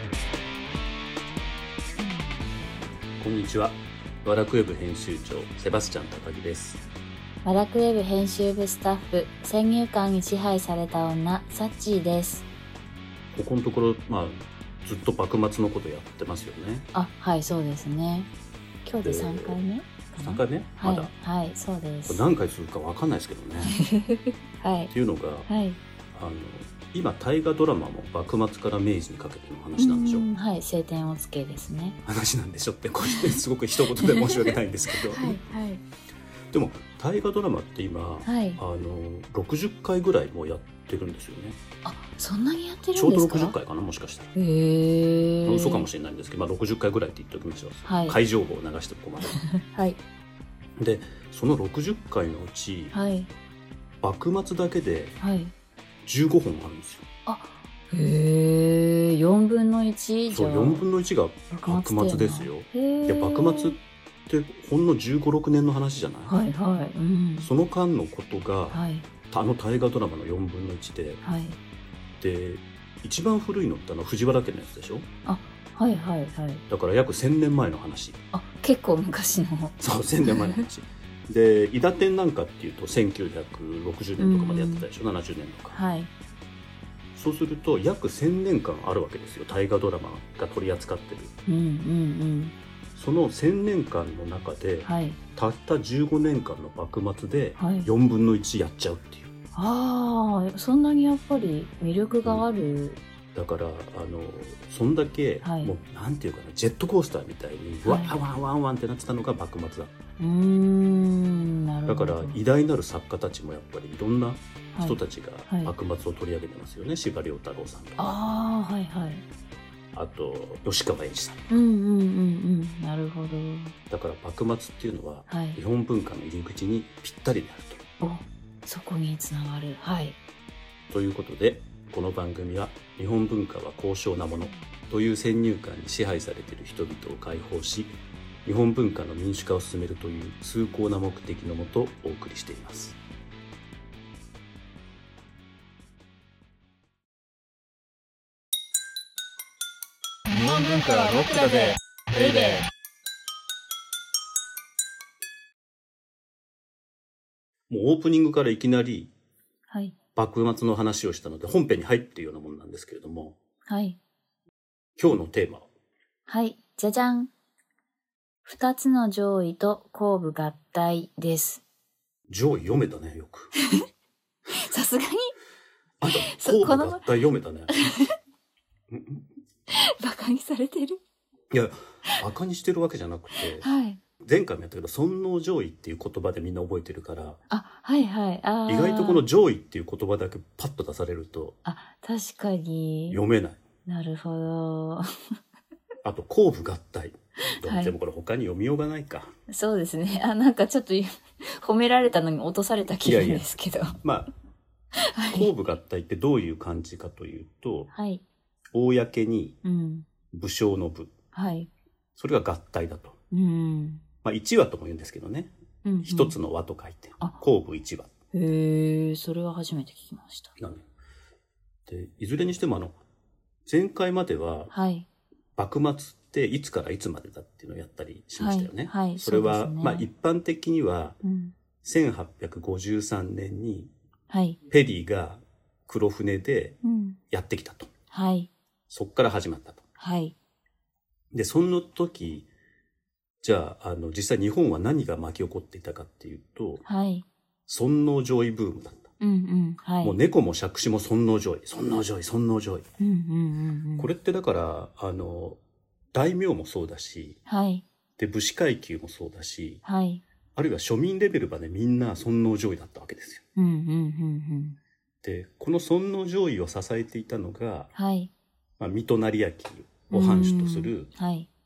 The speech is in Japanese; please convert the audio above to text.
こんにちは。ワラクウェブ編集長、セバスチャン高木です。ワラクウェブ編集部スタッフ、先入観に支配された女、サッチーです。ここのところ、まあ、ずっと幕末のことやってますよね。あ、はい、そうですね。今日で3回目かななんかね、はまい、だ。はい、そうでこれす。は何回するかわかんないですけど ね。いっ、ていうのが、はい。あの、今、大河ドラマも幕末から明治にかけての話なんでしょうう。んはい、晴天をつけですね。話なんでしょって、これ、すごく一言で申し訳ないんですけど。はい、はい、でも、大河ドラマって今、はいあ。の、60回ぐらいもうやってるんですよね。あ、そんなにやってちるょうんでどすか。 60回かな、もしかしたら。ええー。嘘かもしれないんですけど、まあ、60回ぐらいって言っておきましょう。はい、はい、会場部を流しておこまで。はい、 でその60回のうち、はい。幕末だけで15本あるんですよへえ、4分の1以上。そう4分の1が幕末ですよいや幕末ってほんの1 5 6年の話じゃない、はいはい、うん、その間のことが、はいあの大河ドラマの4分の1ではいで一番古いのってあの藤原家のやつでしょはいはいはいだから約1000年前の話あ結構昔のそう1000年前の 話で伊達天なんかっていうと1960年とかまでやってたでしょ、70年とか、はいそうすると約1000年間あるわけですよ大河ドラマが取り扱ってるうんうんその1000年間の中でうんはいたった15年間の幕末ではい4分の1やっちゃうっていうああそんなにやっぱり魅力がある、だからあのそんだけ、はいもうなんていうかなジェットコースターみたいにはワいンワンワンワンってなってたのが幕末だうーんなるだほかどら偉大なる作家たちもやっぱりいろんな人はい、たちがはい幕末を取り上げてますよね、司馬遼太郎さんとかああはいはいあと吉川英治さんうんうんうんうんなるほどだから幕末っていうのははい日本文化の入り口にぴったりであるとおそこにつながるはいということでこの番組は日本文化は高尚なものという先入観に支配されている人々を解放し日本文化の民主化を進めるという崇高な目的のもとお送りしています日本文化はロックだぜベイベもうオープニングからいきなりはい幕末の話をしたので本編に入っているようなものなんですけれどもはい今日のテーマははいじゃじゃん二つの上位と後部合体です上位読めたねよくさすがにあんた そ後部だこのった読めたね うんうんバカにされてるいやバカにしてるわけじゃなくてはい前回もやったけど尊王攘夷っていう言葉でみんな覚えてるからあはいはいあー意外とこの「上位」っていう言葉だけパッと出されるとあ確かに読めないなるほど あと「後部合体」どはういでもこれ他に読みようがないか、そうですねあなんかちょっと 褒められたのに落とされた気分いやいやですけど まあ「後部合体」ってどういう感じかというとはい公にうん武将の部はいそれが合体だと、うんまあ、一話とも言うんですけどねうんうん一つの和と書いてあ「後部一話へえそれは初めて聞きました」なのでいずれにしてもあの前回までははい幕末っていつからいつまでだっていうのをやったりしましたよね。はいはいそれはそうですねまあ一般的にはうん1853年にはいペリーが黒船でうんやってきたと。はいそっから始まったと。はいで、その時、じゃあ、あの、実際日本は何が巻き起こっていたかっていうと、はい尊王攘夷ブームだった。うんうんはいもう猫も杓子も尊王攘夷、尊王攘夷、尊王攘夷。うんうんうんうんこれってだから、あの、大名もそうだし、はいで、武士階級もそうだし、はいあるいは庶民レベルまでみんな尊王攘夷だったわけですよ。うんうんうんうんで、この尊王攘夷を支えていたのが、はいまあ、水戸成明を藩主とすうるんはい